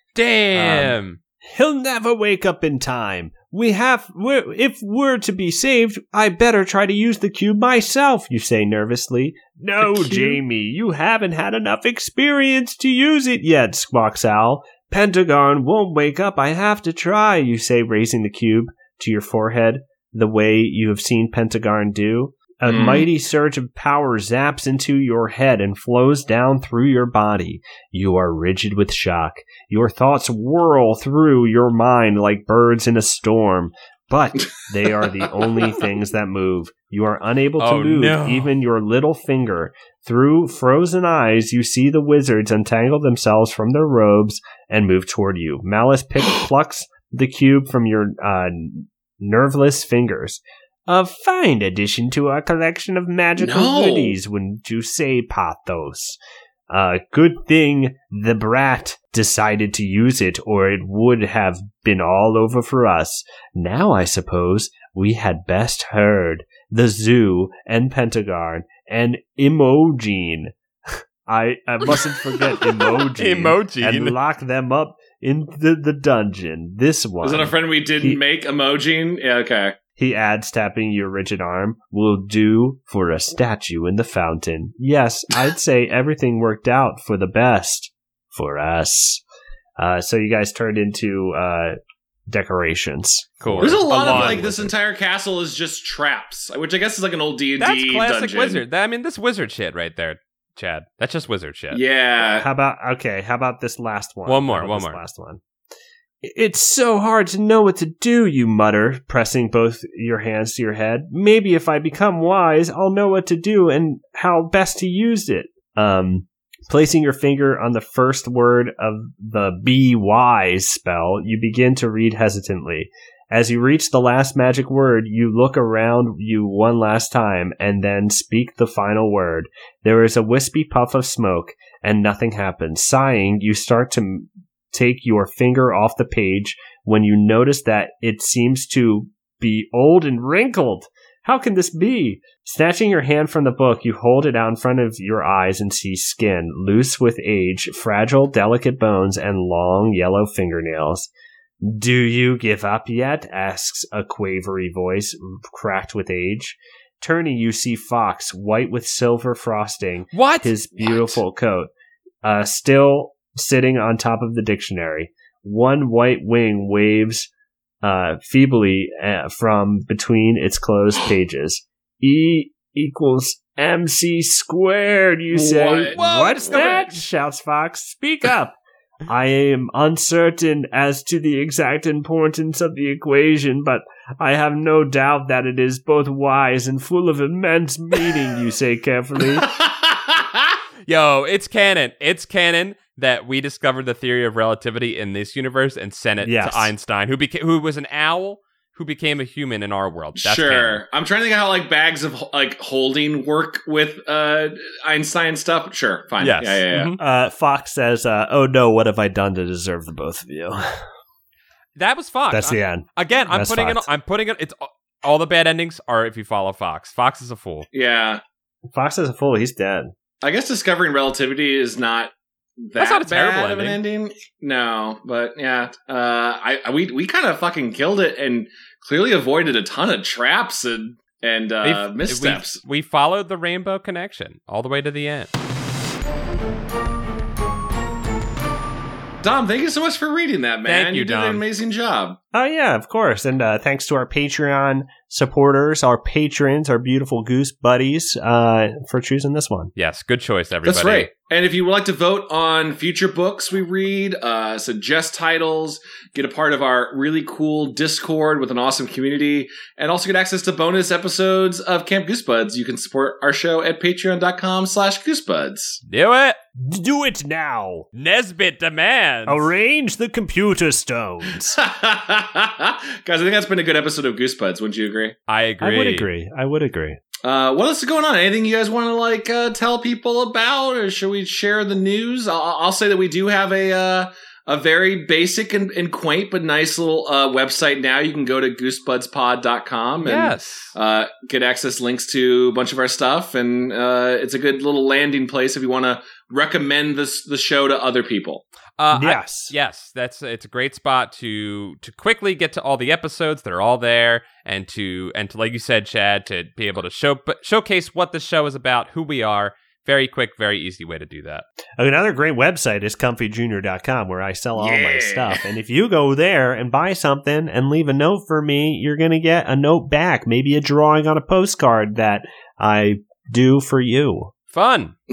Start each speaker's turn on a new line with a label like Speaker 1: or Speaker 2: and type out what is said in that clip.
Speaker 1: Damn.
Speaker 2: He'll never wake up in time. We have. We're, if we're to be saved, I better try to use the cube myself. You say nervously. No,
Speaker 3: cube?
Speaker 2: Jamie, you haven't had enough experience to use it yet. Squawks Owl. Pentagon won't wake up. I have to try. You say, raising the cube to your forehead, the way you have seen Pentagon do. A
Speaker 3: Mm.
Speaker 2: mighty surge of power zaps into your head and flows down through your body. You are rigid with shock. Your thoughts whirl through your mind like birds in a storm, but they are the only things that move. You are unable to
Speaker 1: Oh,
Speaker 2: move
Speaker 1: no.
Speaker 2: even your little finger. Through frozen eyes, you see the wizards untangle themselves from their robes and move toward you. Malice pick, plucks the cube from your uh, nerveless fingers. A fine addition to our collection of magical
Speaker 3: No.
Speaker 2: goodies, wouldn't you say, Pathos? Uh, good thing the brat decided to use it, or it would have been all over for us. Now, I suppose, we had best herd the zoo and Pentagon and Emogene. I, I mustn't forget Emogene. And
Speaker 1: Emoji.
Speaker 2: lock them up in the, the dungeon. This one.
Speaker 3: Is that a friend we didn't
Speaker 2: He-
Speaker 3: make? Emoji? Yeah, okay.
Speaker 2: He adds, tapping your rigid arm, will do for a statue in the fountain. Yes, I'd say everything worked out for the best for us. Uh, so you guys turned into uh, decorations.
Speaker 1: Cool.
Speaker 3: There's a lot of
Speaker 1: lawn
Speaker 3: like this
Speaker 1: wizard.
Speaker 3: entire castle is just traps, which I guess is like an old D and
Speaker 1: That's
Speaker 3: D
Speaker 1: classic
Speaker 3: dungeon.
Speaker 1: wizard. That- I mean, this wizard shit right there, Chad. That's just wizard shit.
Speaker 3: Yeah.
Speaker 2: How about okay? How about this last one?
Speaker 1: One more,
Speaker 2: How about
Speaker 1: one
Speaker 2: this
Speaker 1: more.
Speaker 2: Last one. It's so hard to know what to do. You mutter, pressing both your hands to your head. Maybe if I become wise, I'll know what to do and how best to use it. Um, placing your finger on the first word of the be wise spell, you begin to read hesitantly. As you reach the last magic word, you look around you one last time and then speak the final word. There is a wispy puff of smoke, and nothing happens. Sighing, you start to m- take your finger off the page when you notice that it seems to be old and wrinkled. How can this be? Snatching your hand from the book, you hold it out in front of your eyes and see skin, loose with age, fragile, delicate bones, and long yellow fingernails. Do you give up yet? asks a quavery voice, cracked with age. Turning, you see Fox, white with silver frosting,
Speaker 1: What?
Speaker 2: his beautiful coat, uh, still sitting on top of the dictionary. One white wing waves uh, feebly uh, from between its closed pages. E equals MC squared, you
Speaker 3: What?
Speaker 2: say.
Speaker 1: Whoa,
Speaker 2: What's
Speaker 1: discovered
Speaker 2: that?
Speaker 1: it.
Speaker 2: shouts Fox. Speak up. I am uncertain as to the exact importance of the equation, but I have no doubt that it is both wise and full of immense meaning, you say carefully.
Speaker 1: Yo, it's canon. It's canon that we discovered the theory of relativity in this universe and sent it
Speaker 2: Yes.
Speaker 1: to Einstein, who became who was an owl who became a human in our world. That's
Speaker 3: sure.
Speaker 1: canon.
Speaker 3: I'm trying to think of how like bags of like holding work with uh Einstein stuff. Sure, fine.
Speaker 1: Yes.
Speaker 3: Yeah, yeah, yeah.
Speaker 1: Mhm.
Speaker 2: Uh, Fox says, uh, "Oh no, what have I done to deserve the both of you?"
Speaker 1: That was Fox.
Speaker 2: That's the end.
Speaker 1: Again, I'm
Speaker 2: That's
Speaker 1: putting it.
Speaker 2: Fox.
Speaker 1: I'm putting it. It's all the bad endings are if you follow Fox. Fox is a fool.
Speaker 3: Yeah.
Speaker 2: Fox is a fool. He's dead.
Speaker 3: I guess discovering relativity is not that
Speaker 1: That's not a terrible
Speaker 3: bad of an ending. No, but yeah. Uh I I- we we kind of fucking killed it and clearly avoided a ton of traps and and uh
Speaker 1: They've-
Speaker 3: missteps.
Speaker 1: We, we followed the rainbow connection all the way to the end.
Speaker 3: Dom, thank you so much for reading that, man.
Speaker 1: Thank you,
Speaker 3: did an
Speaker 1: Dom.
Speaker 3: amazing job.
Speaker 2: Oh yeah, of course. And uh, thanks to our Patreon supporters, our patrons, our beautiful goose buddies, uh, for choosing this one.
Speaker 1: Yes, good choice, everybody.
Speaker 3: That's right. And if you would like to vote on future books we read, uh, suggest titles, get a part of our really cool Discord with an awesome community, and also get access to bonus episodes of Camp Goosebuds, you can support our show at patreon.com slash goosebuds.
Speaker 1: Do it.
Speaker 2: Do it now.
Speaker 1: Nesbit demands.
Speaker 2: Oh, Arrange the computer stones.
Speaker 3: Guys, I think that's been a good episode of Goosebuds. Wouldn't you agree?
Speaker 1: I agree.
Speaker 2: I would agree. I would agree.
Speaker 3: Uh, what else is going on? Anything you guys want to like uh, tell people about, or should we share the news? I'll, I'll say that we do have a uh, a very basic and, and quaint but nice little uh, website now. You can go to goosebudspod.com and
Speaker 1: Yes.
Speaker 3: uh, get access links to a bunch of our stuff, and uh, it's a good little landing place if you want to recommend this the show to other people.
Speaker 1: Uh, I-
Speaker 2: yes.
Speaker 1: yes, that's it's a great spot to to quickly get to all the episodes. They're all there, and to and to like you said, Chad, to be able to show showcase what the show is about, who we are. Very quick, very easy way to do that.
Speaker 2: Another great website is comfyjunior.com where I sell all my
Speaker 3: Yeah.
Speaker 2: stuff. And if you go there and buy something and leave a note for me, you're going to get a note back, maybe a drawing on a postcard that I do for you.
Speaker 1: Fun.